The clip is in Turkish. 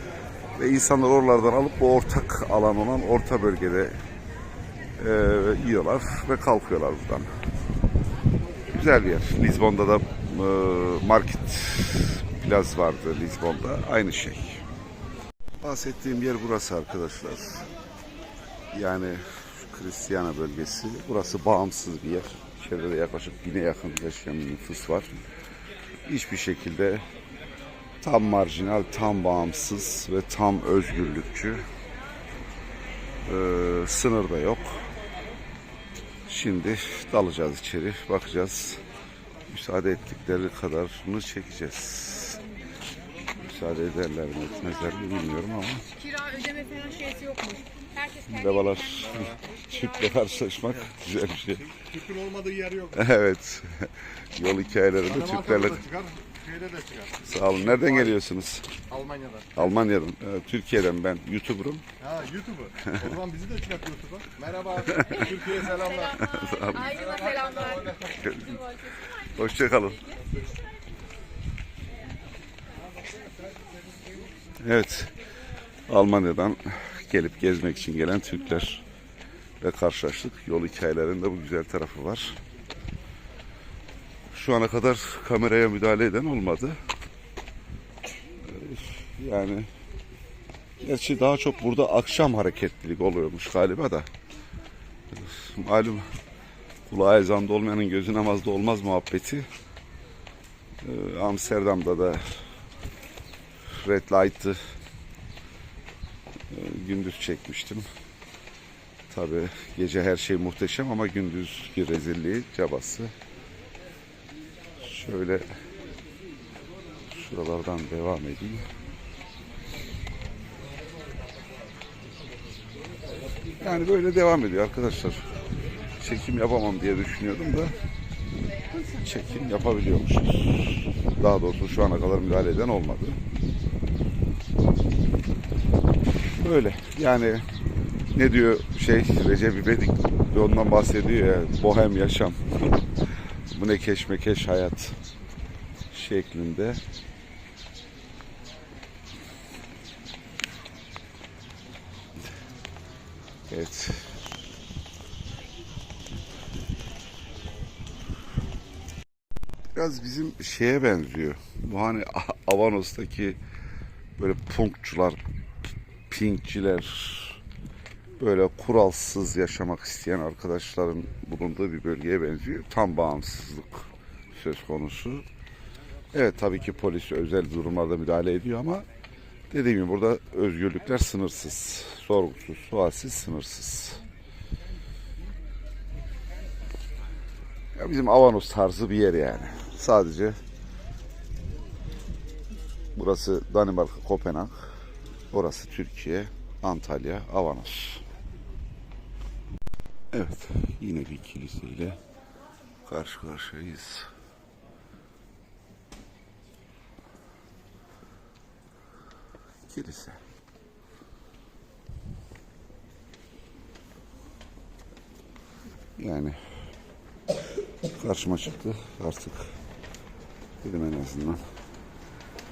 Ve insanlar oralardan alıp bu ortak alan olan orta bölgede e, yiyorlar ve kalkıyorlar buradan. Güzel bir yer. Lizbon'da da e, market plaz vardı Lizbon'da. Aynı şey. Bahsettiğim yer burası arkadaşlar. Yani Kristiyana bölgesi. Burası bağımsız bir yer. İçeride de yaklaşık bine yakın yaşayan bir nüfus var. Hiçbir şekilde tam marjinal, tam bağımsız ve tam özgürlükçü. Ee, sınır da yok. Şimdi dalacağız içeri, bakacağız. Müsaade ettikleri kadarını çekeceğiz. Müsaade ederler mi etmezler mi bilmiyorum ama Kira ödeme falan şeysi yokmuş. Herkes kendi- Çiftle karşılaşmak güzel bir şey. Türk'ün olmadığı yer yok. Evet. Yol hikayelerinde Türklerle... çıkar, şeyde de çıkar. Sağ olun. Nereden geliyorsunuz? Almanya'da. Almanya'dan. Ee, Türkiye'den ben. YouTuber'ım. Ha YouTube'u. O zaman bizi de çıkart YouTube'a. Merhaba. Türkiye'ye selamlar. Ayrıca selamlar. Hoşçakalın. Evet. Almanya'dan gelip gezmek için gelen Türkler ile karşılaştık. Yol hikayelerinde bu güzel tarafı var. Şu ana kadar kameraya müdahale eden olmadı. Yani gerçi daha çok burada akşam hareketlilik oluyormuş galiba da. Malum kulağı ezanda olmayanın gözü namazda olmaz muhabbeti. Ee, Amsterdam'da da Red Light'ı e, gündüz çekmiştim. Tabi gece her şey muhteşem ama gündüzki rezilliği cabası. Şöyle şuralardan devam edeyim. Yani böyle devam ediyor arkadaşlar. Çekim yapamam diye düşünüyordum da çekim yapabiliyormuşuz. Daha doğrusu şu ana kadar müdahale eden olmadı. Böyle yani ne diyor şey Recep İvedik ondan bahsediyor ya bohem yaşam. Bu ne keşmekeş hayat şeklinde. Evet. Biraz bizim şeye benziyor. Bu hani Avanos'taki böyle punkçular, pinkçiler, böyle kuralsız yaşamak isteyen arkadaşların bulunduğu bir bölgeye benziyor. Tam bağımsızlık söz konusu. Evet tabii ki polis özel durumlarda müdahale ediyor ama dediğim gibi burada özgürlükler sınırsız. Sorgusuz, sualsiz, sınırsız. Ya bizim Avanos tarzı bir yer yani. Sadece burası Danimarka, Kopenhag. Orası Türkiye, Antalya, Avanos. Evet, yine bir kiliseyle karşı karşıyayız. Kilise. Yani karşıma çıktı artık dedim en azından